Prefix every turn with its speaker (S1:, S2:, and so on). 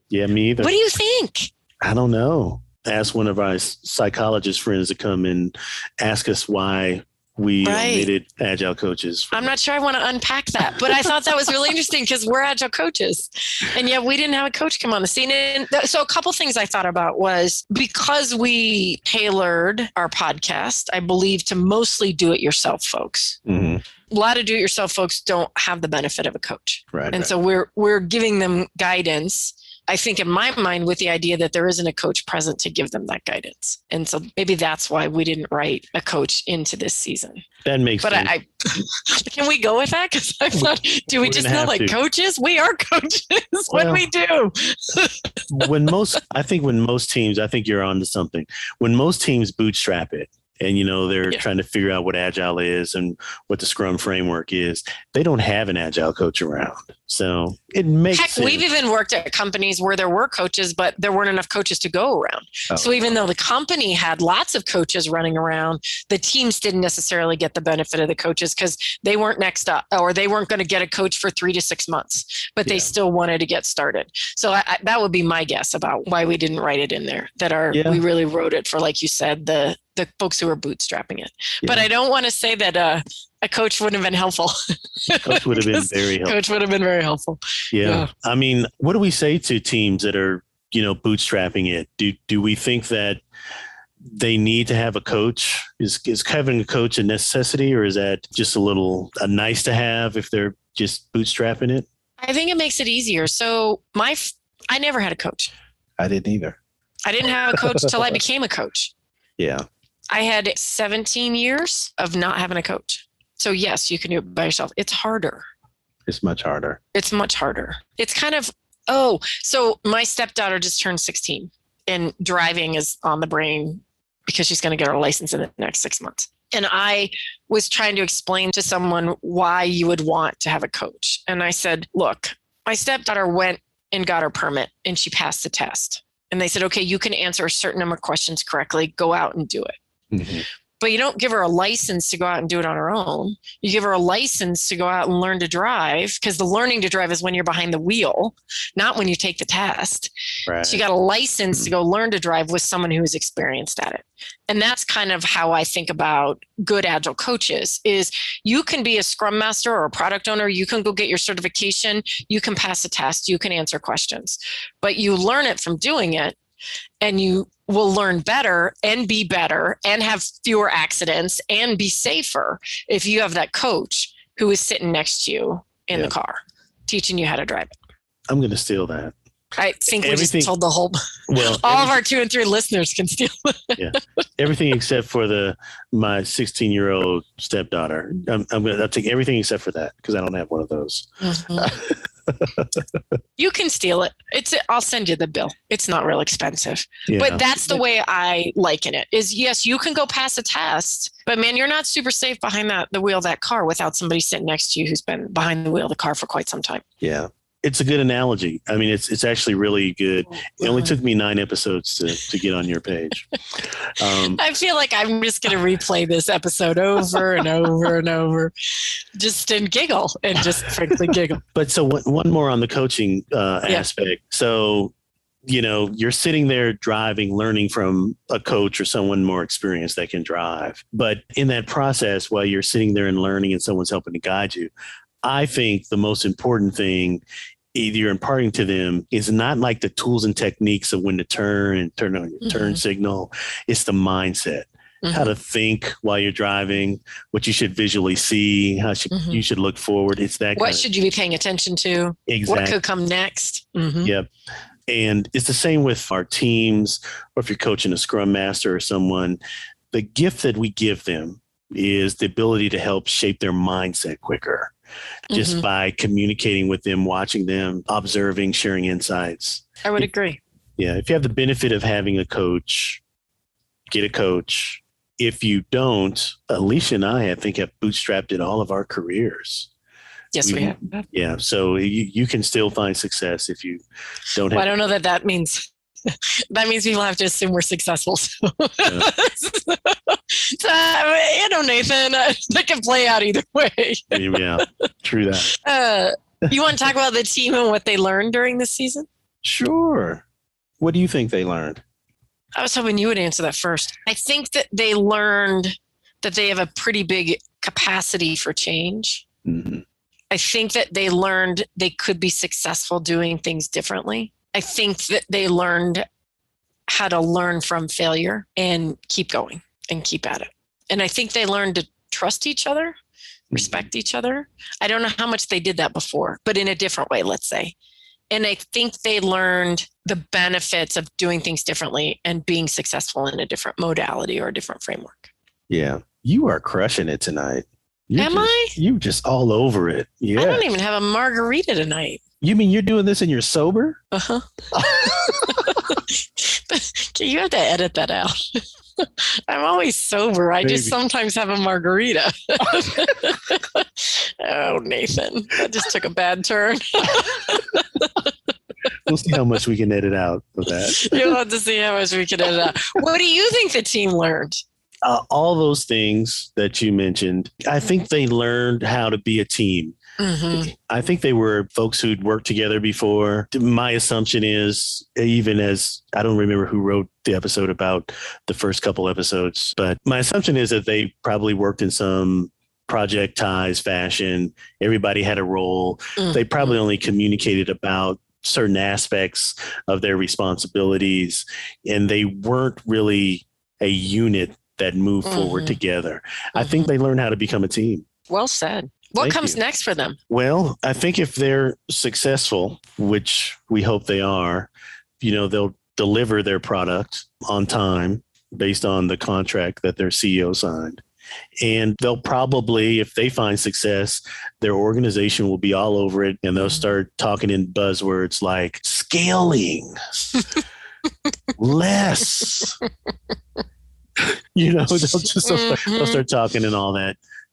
S1: Yeah, me either.
S2: What do you think?
S1: I don't know. Ask one of our psychologist friends to come and ask us why we
S2: Right.
S1: omitted agile coaches.
S2: I'm not sure I want to unpack that, but I thought that was really interesting because we're agile coaches, and yet we didn't have a coach come on the scene. And so, a couple things I thought about was because we tailored our podcast, I believe, to mostly do-it-yourself folks.
S1: Mhm.
S2: A lot of do-it-yourself folks don't have the benefit of a coach,
S1: Right.
S2: and so we're we're giving them guidance. I think in my mind, with the idea that there isn't a coach present to give them that guidance, and so maybe that's why we didn't write a coach into this season.
S1: that makes
S2: But
S1: sense.
S2: I, I can we go with that? Because I thought, do we
S1: We're
S2: just know like
S1: to.
S2: coaches? We are coaches. what
S1: Well-
S2: we do?
S1: when most, I think when most teams, I think you're onto something. When most teams bootstrap it, and you know they're
S2: Yeah.
S1: trying to figure out what agile is and what the Scrum framework is, they don't have an agile coach around. So it makes
S2: Heck,
S1: sense.
S2: we've even worked at companies where there were coaches, but there weren't enough coaches to go around.
S1: Oh.
S2: So even though the company had lots of coaches running around, the teams didn't necessarily get the benefit of the coaches because they weren't next up or they weren't going to get a coach for three to six months, but they
S1: Yeah.
S2: still wanted to get started. So I, I, that would be my guess about why we didn't write it in there. That our
S1: Yeah.
S2: we really wrote it for, like you said, the the folks who are bootstrapping it.
S1: Yeah.
S2: But I don't want to say that uh, a coach wouldn't have been helpful.
S1: Coach would have been very helpful.
S2: coach would have been very helpful.
S1: Yeah.
S2: Yeah.
S1: I mean, what do we say to teams that are, you know, bootstrapping it? Do do we think that they need to have a coach? Is is having a coach a necessity or is that just a little a nice to have if they're just bootstrapping it?
S2: I think it makes it easier. So my, f- I never had a coach.
S1: I didn't either.
S2: I didn't have a coach till I became a coach.
S1: Yeah.
S2: I had 17 years of not having a coach. So yes, you can do it by yourself. It's harder.
S1: It's much harder.
S2: It's much harder. It's kind of oh, so my stepdaughter just turned 16 and driving is on the brain because she's going to get her license in the next 6 months. And I was trying to explain to someone why you would want to have a coach. And I said, "Look, my stepdaughter went and got her permit and she passed the test." And they said, "Okay, you can answer a certain number of questions correctly. Go out and do it."
S1: Mhm.
S2: but you don't give her a license to go out and do it on her own. You give her a license to go out and learn to drive because the learning to drive is when you're behind the wheel, not when you take the test.
S1: Right.
S2: So you got a license to go learn to drive with someone who is experienced at it. And that's kind of how I think about good agile coaches is you can be a scrum master or a product owner, you can go get your certification, you can pass a test, you can answer questions. But you learn it from doing it and you will learn better and be better and have fewer accidents and be safer if you have that coach who is sitting next to you in
S1: Yeah.
S2: the car teaching you how to drive it.
S1: I'm going to steal that.
S2: I think we
S1: Everything-
S2: just told the whole
S1: Well,
S2: all of our two and three listeners can steal.
S1: Yeah, everything except for the my 16 year old stepdaughter. I'm, I'm gonna I'll take everything except for that because I don't have one of those. Mm-hmm.
S2: you can steal it. It's I'll send you the bill. It's not real expensive.
S1: Yeah.
S2: But that's the way I liken it. Is yes, you can go pass a test, but man, you're not super safe behind that the wheel of that car without somebody sitting next to you who's been behind the wheel of the car for quite some time.
S1: yeah. It's a good analogy. I mean, it's it's actually really good. It only took me nine episodes to, to get on your page. Um,
S2: I feel like I'm just going to replay this episode over and over and over, just and giggle and just frankly giggle.
S1: but so one, one more on the coaching uh,
S2: Yeah.
S1: aspect. So, you know, you're sitting there driving, learning from a coach or someone more experienced that can drive. But in that process, while you're sitting there and learning and someone's helping to guide you, I think the most important thing either you're imparting to them is not like the tools and techniques of when to turn and turn on your turn
S2: Mhm.
S1: signal. It's the mindset. How to think while you're driving, what you should visually see, how should,
S2: Mhm.
S1: you should look forward. It's that
S2: What should you be paying attention to?
S1: exactly.
S2: What could come next? Mhm.
S1: Yep. And it's the same with our teams, or if you're coaching a scrum master or someone, the gift that we give them is the ability to help shape their mindset quicker just
S2: Mhm.
S1: by communicating with them, watching them, observing, sharing insights.
S2: I would agree.
S1: Yeah. If you have the benefit of having a coach, get a coach. If you don't, Alicia and I, I think, have bootstrapped it all of our careers.
S2: Yes, we
S1: We-
S2: have.
S1: Yeah. So you, you can still find success if you don't
S2: Well, I don't know that that means that means people have to assume we're successful. So, So, you know, Nathan, uh, that can play out either way.
S1: yeah, true that.
S2: Uh, you want to talk about the team and what they learned during this season?
S1: Sure. What do you think they learned?
S2: I was hoping you would answer that first. I think that they learned that they have a pretty big capacity for change.
S1: Mhm.
S2: I think that they learned they could be successful doing things differently. I think that they learned how to learn from failure and keep going and keep at it. And I think they learned to trust each other, respect each other. I don't know how much they did that before, but in a different way, let's say. And I think they learned the benefits of doing things differently and being successful in a different modality or a different framework.
S1: Yeah, you are crushing it tonight. You're
S2: Am
S1: just,
S2: I?
S1: You just all over it. Yeah.
S2: I don't even have a margarita tonight.
S1: You mean you're doing this and you're sober?
S2: Uh huh. you have to edit that out. I'm always sober. I just sometimes have a margarita. oh, Nathan, that just took a bad turn.
S1: We'll see how much we can edit out of that.
S2: You'll have to see how much we can edit out. What do you think the team learned?
S1: Uh, all those things that you mentioned, I think they learned how to be a team.
S2: Mhm.
S1: I think they were folks who'd worked together before. My assumption is, even as I don't remember who wrote the episode about the first couple episodes, but my assumption is that they probably worked in some projectized fashion. Everybody had a role.
S2: Mhm.
S1: They probably only communicated about certain aspects of their responsibilities, and they weren't really a unit that moved forward
S2: Mhm.
S1: together. I think they learned how to become a team.
S2: Well said. What
S1: Thank
S2: comes
S1: you.
S2: next for them?
S1: Well, I think if they're successful, which we hope they are, you know, they'll deliver their product on time based on the contract that their CEO signed. And they'll probably, if they find success, their organization will be all over it and they'll start talking in buzzwords like scaling, less. you know, they'll just they'll start, they'll
S2: Mhm.
S1: start talking and all that.